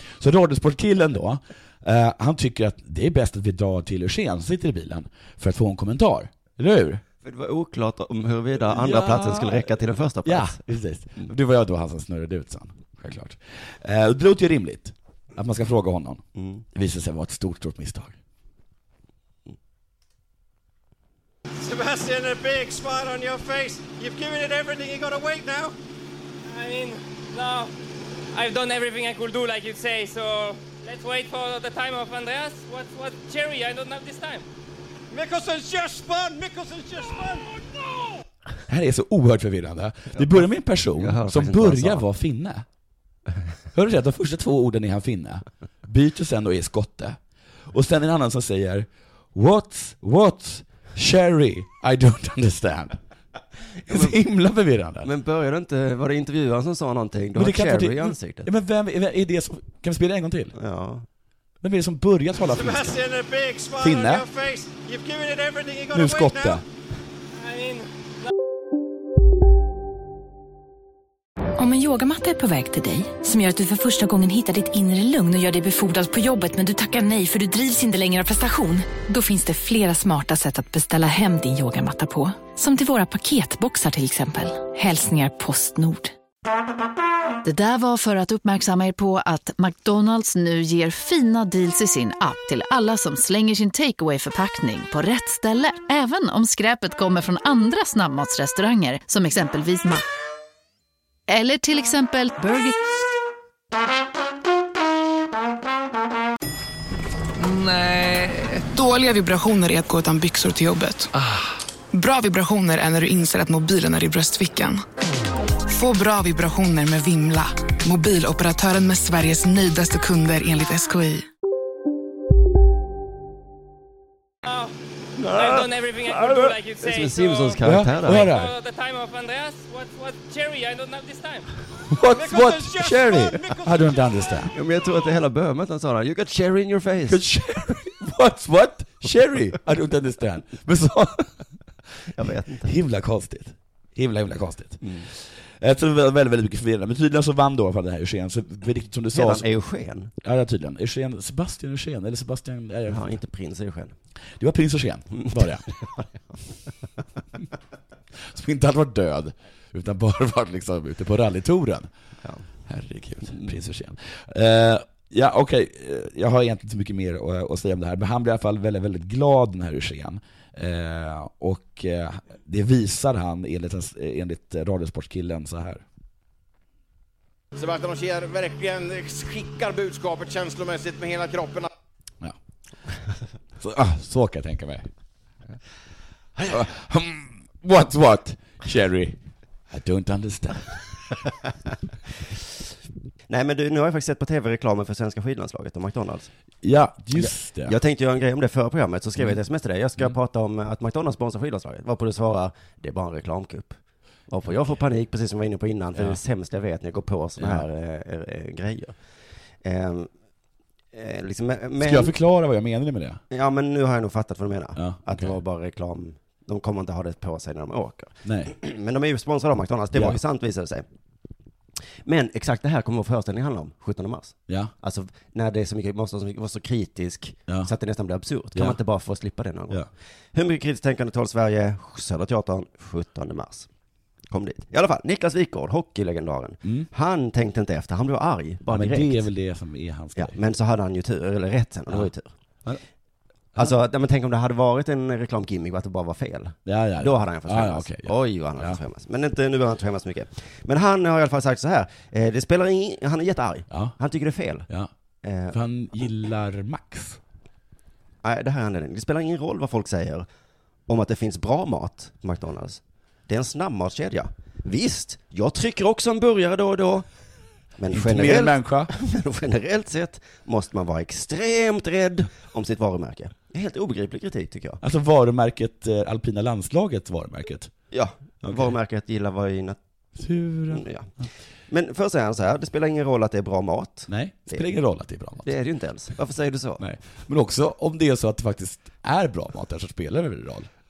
Så Radiosportkillen då, eh, han tycker att det är bäst att vi drar till Ursén som sitter i bilen för att få en kommentar. Eller hur? För det var oklart om huruvida andra Ja. platsen skulle räcka till den första Ja, platsen. precis. Det var jag då han som snurrade ut sen, självklart. Eh, och det låter ju rimligt. Att man ska fråga honom. Mm. Det visade sig vara ett stort, stort misstag. Sebastian, a big smile on your face. You've given it everything. You gotta wait now. I mean, no, I've done everything I could do, like you say. So let's wait for the time of Andreas. What, what cherry? I don't have this time. Mickelson's just spun. Mickelson's just spun. Det här är så oerhört förvirrande. Det börjar med en person som faktiskt inte vad han börjar sa. vara finne. Hör du rätt? De första två orden är han finne. Byter sen och är skotte. Och sen en annan som säger What's, what's, Sherry, I don't understand. Det är så himla förvirrande. Men började inte, var det intervjuaren som sa någonting? Du Men har det kan inte- cherry i ansiktet. Ja, men vem är, är det som, kan vi spela en gång till? Ja. Vem är det som börjar tala finska? Sebastian, a big smile Finne. on your face. You've given it everything. You gotta Nu wait now. skotte. I mean, Om en yogamatta är på väg till dig, som gör att du för första gången hittar ditt inre lugn och gör dig befordrad på jobbet men du tackar nej för du drivs inte längre av prestation. Då finns det flera smarta sätt att beställa hem din yogamatta på. Som till våra paketboxar till exempel. Hälsningar Postnord. Det där var för att uppmärksamma er på att McDonalds nu ger fina deals i sin app till alla som slänger sin takeaway förpackning på rätt ställe. Även om skräpet kommer från andra snabbmatsrestauranger som exempelvis Ma... Eller till exempel Burger... Nej. Dåliga vibrationer är att gå utan byxor till jobbet. Bra vibrationer är när du inser att mobilen är i bröstfickan. Få bra vibrationer med Vimla. Mobiloperatören med Sveriges nöjdaste kunder enligt SKI. I've done everything I could do, like you Det är som say. en So Simpsons-karaktär Ja, vad är det där. här? for the time of Andreas, what, what cherry? I don't have this time. What's, what, Sherry, I don't understand. Ja, men jag tror att det hela började med att han sa det. här, You got cherry in your face. What's what? Sherry, I don't understand. Men så... Jag vet inte. Himla konstigt. Himla, himla konstigt. Jag tror det var väldigt, väldigt mycket förvirrande. Men tydligen så vann då i alla fall den här Eugen, så det är riktigt som du Heter sa... han Eugen? Ja, ja, tydligen. Eugen, Sebastian Eugen, eller Sebastian... Nej, Ja, inte prins Eugen. Det var prins Eugen, var det. Som inte hade varit död, utan bara varit liksom ute på rallytouren. Herregud, prins Eugen. Eh, ja, okej, eh, jag har egentligen inte så mycket mer att, att säga om det här, men han blir i alla fall väldigt, väldigt glad den här Eugen. Eh, och eh, det visar han enligt, hans- eh, enligt Radiosportkillen så här. Sebastian Ogier verkligen skickar budskapet känslomässigt med hela kroppen. Så, ah, så kan jag tänka mig. Uh, hmm, what what? Sherry? I don't understand. Nej men du, nu har jag faktiskt sett på tv-reklamen för svenska skidlandslaget och McDonalds. Ja, just det. Jag, jag tänkte göra en grej om det förra programmet, så skrev jag Mm. ett sms till dig. Jag ska prata om att McDonalds sponsrar skidlandslaget. Varpå du svarar, det är bara en reklamkupp. Varpå jag får panik, precis som jag var inne på innan, för Ja. det är det sämsta jag vet när jag går på sådana Ja. här eh, eh, grejer. Ehm, eh, liksom, men, Ska jag förklara vad jag menade med det? Ja, men nu har jag nog fattat vad du menar. Att okej. det var bara reklam. De kommer inte ha det på sig när de åker. Nej. Men de är ju sponsrade av McDonalds, det Ja. var ju sant visade det sig. Men exakt det här kommer vår föreställning handla om, 17 mars. Ja. Alltså när det är så mycket, måste vara så kritisk så att det nästan blir absurt. Kan Ja. man inte bara få slippa det någon gång? Ja. Hur mycket kritiskt tänkande tål Sverige? Södra Teatern, 17 mars. Kom dit. I alla fall, Niklas Wikgård, hockeylegendaren. Han tänkte inte efter, han blev arg. Bara Mm. Ja, men direkt. det är väl det som är hans Ja, men så hade han ju tur, eller rätt sen, och det Ja. var ju tur. Ja. Alltså, ja, men tänk om det hade varit en reklamgimmick och att det bara var fel. Ja, ja, Då ja. hade han ju fått Ja, ja, skämmas. okej, Oj, vad han hade fått skämmas. Men inte, nu behöver han inte skämmas så mycket. Men han har i alla fall sagt så här, eh, det spelar ingen, han är jättearg. Han tycker det är fel. Ja. Eh, För han gillar Max. Nej, det här är anledningen. Det spelar ingen roll vad folk säger om att det finns bra mat på McDonalds. Det är en snabbmatskedja. Visst, jag trycker också en burgare då och då. Men Inte mer än generellt, människa. men generellt sett måste man vara extremt rädd om sitt varumärke. Det är helt obegriplig kritik tycker jag. Alltså varumärket, eh, alpina landslaget varumärket. Ja, varumärket gillar vad i naturen. Ja. Men först säger han så här, det spelar ingen roll att det är bra mat. Nej, det spelar ingen roll att det är bra mat. Det är det ju inte ens. Varför säger du så? Nej. Men också om det är så att det faktiskt är bra mat där så spelar det väl roll?